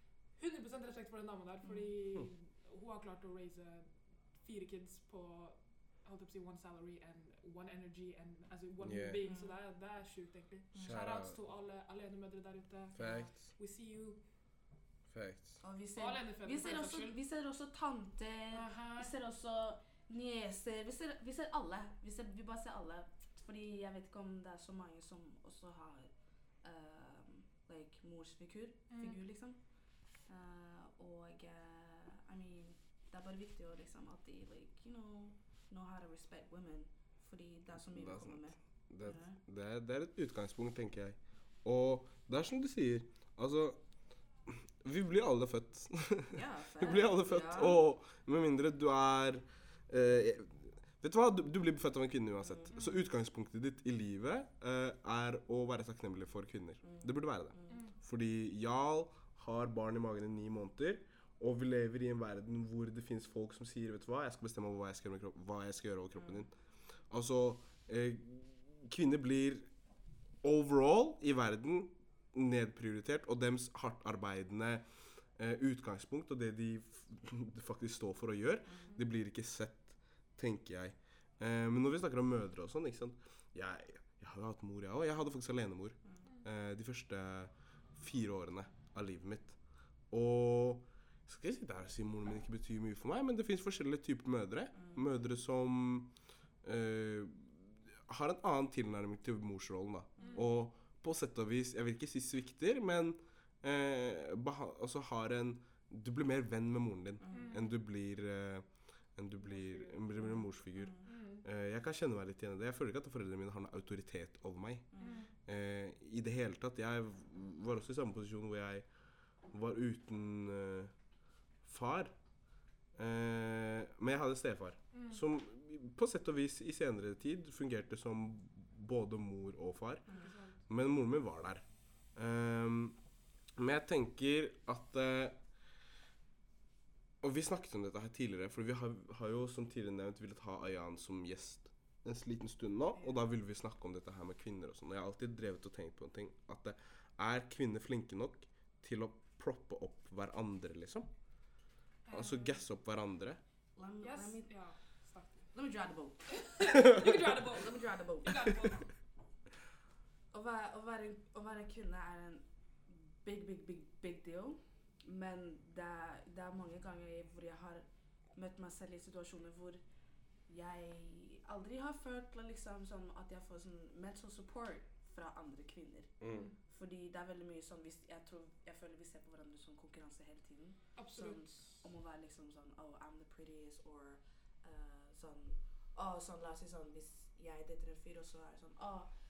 100 respekt for den dama der, Mm. fordi Hmm. hun har klart å raise fire kids på holdt jeg på å si, one salary and one energy and altså, one Yeah. being. Så Mhm. det er, det er sjukt, egentlig. Shout Shoutouts out. to uh, alle alenemødre der ute. Facts. We see you. Facts. Eh, Og vi Og ser, vi alenefødre, for ser, den saks også, skyld. vi ser også tanter, Aha. vi ser også nieser, vi ser, vi ser alle. Vi, ser, vi bare ser alle. Fordi jeg vet ikke om det er så mange som også har eh, like, morsfigur, Mm. figur, liksom. Eh, og eh, I mean, det er bare viktig å liksom alltid like, you know, know how to respect women. Fordi det er så mye Det er vi kommer sant. med. Det, det, er- det er et utgangspunkt, tenker jeg. Og det er som du sier, altså Vi blir alle født. Ja, Vi blir alle født, Ja. og med mindre du er eh, Vet du hva, du, du blir født av en kvinne uansett. Så utgangspunktet ditt i livet eh, er å være takknemlig for kvinner. Det burde være det. Mm. Fordi Jarl har barn i magen i ni måneder, og vi lever i en verden hvor det fins folk som sier Vet du hva, jeg skal bestemme over hva jeg skal gjøre, med kropp, hva jeg skal gjøre over kroppen din. Mm. Altså, eh, kvinner blir overall i verden nedprioritert, og dems hardtarbeidende eh, utgangspunkt og det de f- faktisk står for og gjør, det blir ikke sett, tenker jeg. Eh, men når vi snakker om mødre og sånn, ikke sant Jeg, jeg har jo hatt mor, jeg òg. Jeg hadde faktisk alenemor eh, de første fire årene av livet mitt. Og jeg skal ikke sitte her og si moren min ikke betyr mye for meg, men det fins forskjellige typer mødre. Mødre som eh, har en annen tilnærming til morsrollen, da. Og på sett og vis, jeg vil ikke si svikter, men eh, beha altså har en Du blir mer venn med moren din Mm. enn du blir eh, enn du blir, enn du blir en morsfigur. Eh, jeg kan kjenne meg litt igjen i det. Jeg føler ikke at foreldrene mine har noen autoritet over meg. Mm. Eh, I det hele tatt. Jeg var også i samme posisjon hvor jeg var uten eh, far. Eh, men jeg hadde stefar, Mm. som på sett og vis i senere tid fungerte som både mor og far. Mm. Ikke sant? Men moren min var der. Ehm, men jeg tenker at eh, Og vi snakket om dette her tidligere, for vi har, har jo som tidligere nevnt villet ha Ayan som gjest en liten stund nå. Og da ville vi snakke om dette her med kvinner og sånn. Og jeg har alltid drevet og tenkt på en ting. At eh, er kvinner flinke nok til å proppe opp hverandre, liksom? Altså gasse opp hverandre? Let me, Yes. let me, Ja. Snakk. let me dry the boat. You can try the ball. Let me dry the boat. You got the ball. Å være, å, være, å være kvinne er en big, big, big, big deal. Men det er, det er mange ganger hvor jeg har møtt meg selv i situasjoner hvor jeg aldri har følt liksom, sånn at jeg får sånn mental support fra andre kvinner. Fordi det er veldig mye sånn hvis, jeg, tror, jeg føler vi ser på hverandre som konkurranse hele tiden. Absolutt. Om å være liksom sånn Oh, I'm the prettiest, or eh, sånn Å, sånn, la oss si sånn Hvis jeg dater en fyr, og så er det sånn Å,